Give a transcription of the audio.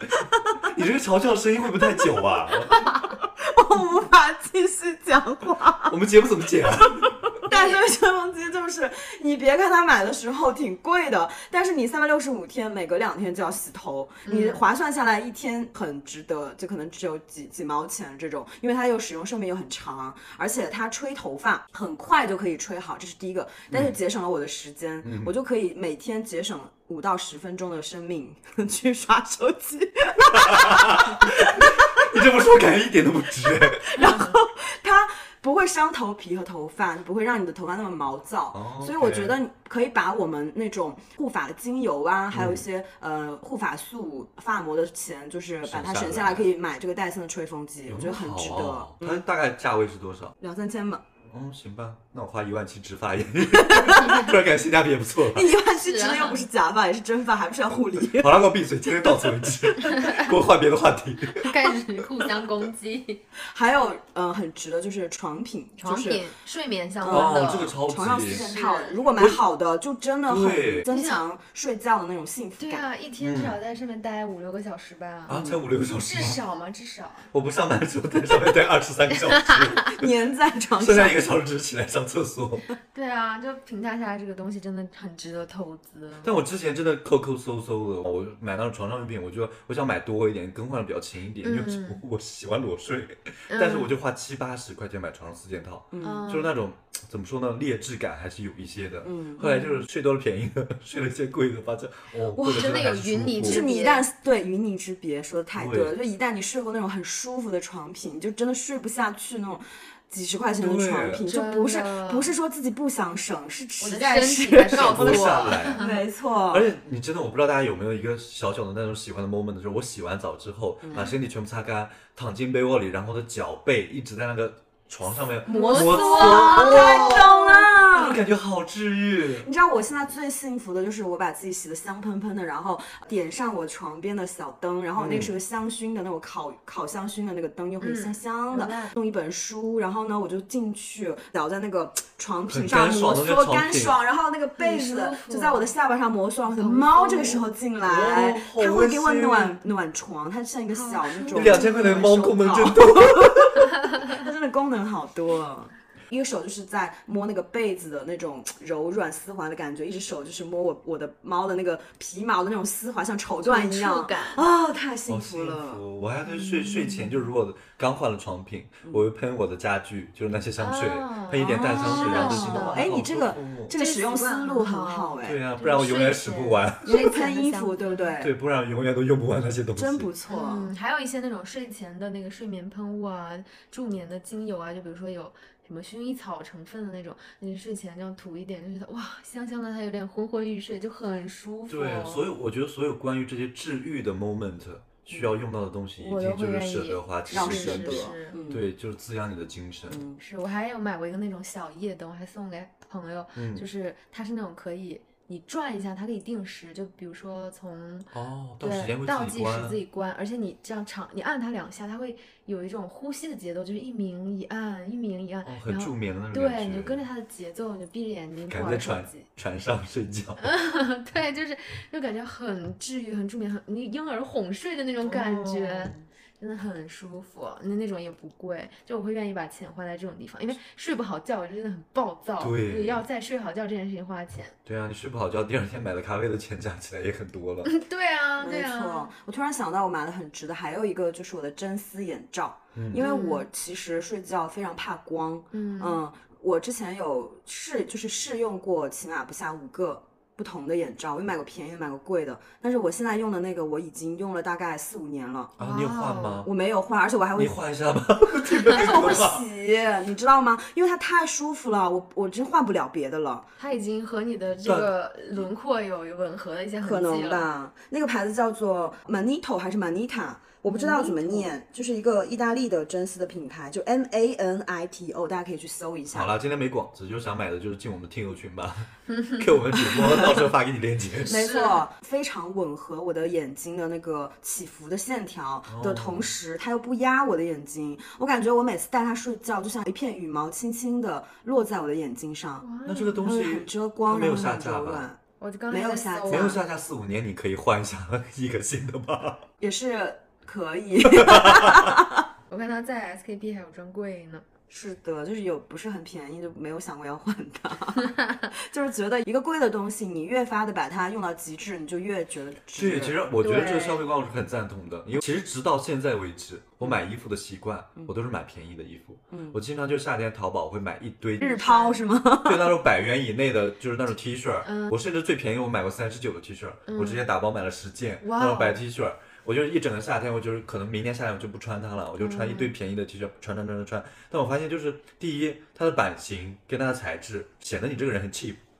你这个嘲笑声音会不会太久啊？我无法继续讲 话。我们节目怎么剪啊？戴森吹风机就是，你别看它买的时候挺贵的，但是你三百六十五天每隔两天就要洗头，你划算下来一天很值得，就可能只有几几毛钱这种，因为它又使用寿命又很长，而且它吹头发很快就可以吹好，这是第一个，但是节省了我的时间，嗯我就可以每天节省五到十分钟的生命 去刷手机。你这么说感觉一点都不值哎。它不会伤头皮和头发，不会让你的头发那么毛躁。哦，OK 所以我觉得你可以把我们那种护发的精油啊，嗯还有一些呃护发素、发膜的钱，就是把省它下省下来来，可以买这啊个戴森的吹风机，我觉得很值得嗯好。啊它大概价位是多少？ 两三千吧，嗯，行吧。那我花一万去植发也， 突然感觉性价比也不错吧。一万去啊植的又不是假发，也是真发，还不是要护理？ 好了，给我闭嘴，今天到此为止，给我换别的话题。开始互相攻击。还有，嗯、很值的就是床品，床就是品、睡眠相关哦的，，这个超床上四级，件套是，如果买好的，就真的对很增强睡觉的那种幸福对感。啊，一天至少在上面待五六个小时吧。啊，才五六个小时至吗？少嘛，至少。我不上班的时候在上面待二十三个小时，粘在 床剩上下，一个小时只是起来上厕所。对啊，就评价下来，这个东西真的很值得投资。但我之前真的抠抠搜搜的，我买那种床上用品，我就我想买多一点，更换的比较勤一点，因为嗯 我喜欢裸睡，嗯但是我就花七八十块钱买床上四件套，嗯就是那种怎么说呢，劣质感还是有一些的。嗯后来就是睡多了便宜的， 睡了一些贵的，发现哦，哇贵的真的还有是云舒里服之就是你一旦对云泥之别说的太对了，对就一旦你睡过那种很舒服的床品，你就真的睡不下去那种。几十块钱的床品，对就不是真的不是说自己不想省，是我实在的是身体在告 省诉 不下我，来。没错而。且你真的，我不知道大家有没有一个小小的那种喜欢的 moment，就是我洗完澡之后，嗯把身体全部擦干，躺进被窝里，然后我的脚背一直在那个床上面摩摩挲哇，那太懂了种。感觉好治愈。你知道我现在最幸福的就是我把自己洗得香喷喷的，然后点上我床边的小灯，然后嗯那个是个香薰的那种烤烤香薰的那个灯，又很香香的明白，弄一本书，然后呢我就进去倒在那个床品很上干摩爽的那个挲床干品爽，然后那个被子很舒服就在我的下巴上摩挲，然后我的猫这个时候进来哦，好它会温给我馨暖暖床，它像一个小那种两千块钱的猫功能真多，它真的功能好多。一个手就是在摸那个被子的那种柔软丝滑的感觉，一只手就是摸我我的猫的那个皮毛的那种丝滑，像绸缎一触样，感啊、太幸好福幸了。福！我还在睡睡前，就如果刚换了床品，我会喷我的家具，就是那些香水嗯啊，喷一点淡香水，哦然后就觉是得的哎，你这个好舒服这个使用思路很好哎，对呀，啊不然我永远使不 完，睡前可以喷衣服，对不对？对，不然永远都用不完那些东西。真不错。嗯，还有一些那种睡前的那个睡眠喷雾啊、助眠的精油啊，就比如说有什么薰衣草成分的那种，你睡前这样涂一点，就觉得哇，香香的，它有点昏昏欲睡，就很舒服。对，所以我觉得所有关于这些治愈的 moment 需要用到的东西，一我都会定就是愿舍意得花钱让是舍是得去是嗯对，就是滋养你的精神。嗯是我还有买过一个那种小夜灯，我还送给朋友，嗯就是它是那种可以你转一下，它可以定时，就比如说从。哦，到时间对，会倒自计己时关自。己关，而且你这样长，你按它两下，它会有一种呼吸的节奏，就是一鸣一按，一鸣一按，哦，很然助后眠的那种感觉。对，你就跟着它的节奏，你就闭着眼睛不感觉玩在手船机，船上睡觉。对，就是就感觉很治愈、很助眠、很你婴儿哄睡的那种感觉，哦真的很舒服。那那种也不贵，就我会愿意把钱花在这种地方，因为睡不好觉我就真的很暴躁，对所以要在睡好觉这件事情花钱。 对啊，你睡不好觉，第二天买的咖啡的钱加起来也很多 了。对啊，对没错啊，，我突然想到，我买的很值的，还有一个就是我的真丝眼罩，嗯因为我其实睡觉非常怕光，嗯嗯，我之前有试，就是试用过，起码不下五个不同的眼罩，我有买过便宜的，买过贵的。但是我现在用的那个，我已经用了大概四五年了，啊，你有换吗？我没有换，而哦且我还你会，换一下吧。 但但是我会洗，你知道吗？因为它太舒服了，我我真换不了别的了，它已经和你的这个轮廓有有吻合的一些可痕迹能了。吧。那个牌子叫做 Manito 还是 Manita，我不知道怎么 Manito 念，就是一个意大利的真丝的品牌，就 M A N I T O，大家可以去搜一下。好啦，今天没广子，就是想买的就是进我们的听友群 吧，给我们主播，到时候发给你链接。没是错，非常吻合我的眼睛的那个起伏的线条哦的同时，它又不压我的眼睛。我感觉我每次戴它睡觉，就像一片羽毛轻轻的落在我的眼睛上，那这个东它会西哎很遮它光，嗯没有然后下很架柔吧软？。我就刚没才有在下搜架没有啊下架四五年，你可以换一下 一个新的吧。也是 可以。我看它在 SKP 还有专柜呢。是的，就是有不是很便宜，就没有想过要换它， 就是觉得一个贵的东西，你越发的把它用到极致，你就越觉得值。对，其实我觉得对这个消费观我是很赞同的，因为其实直到现在为止，我买衣服的习惯，我都是买便宜的衣服。嗯我经常就夏天淘宝会买一堆日抛是吗？ 对那种百元以内的，就是那种 T 恤儿，嗯我甚至最便宜我买过三十九的 T 恤儿，我直接打包买了十件哇哦那种白 T 恤儿，我就一整个夏天，我就是可能明年夏天我就不穿它了，我就穿一堆嗯便宜的 T 恤，穿穿穿穿穿。但我发现就是第一，它的版型跟它的材质显得你这个人很 cheap，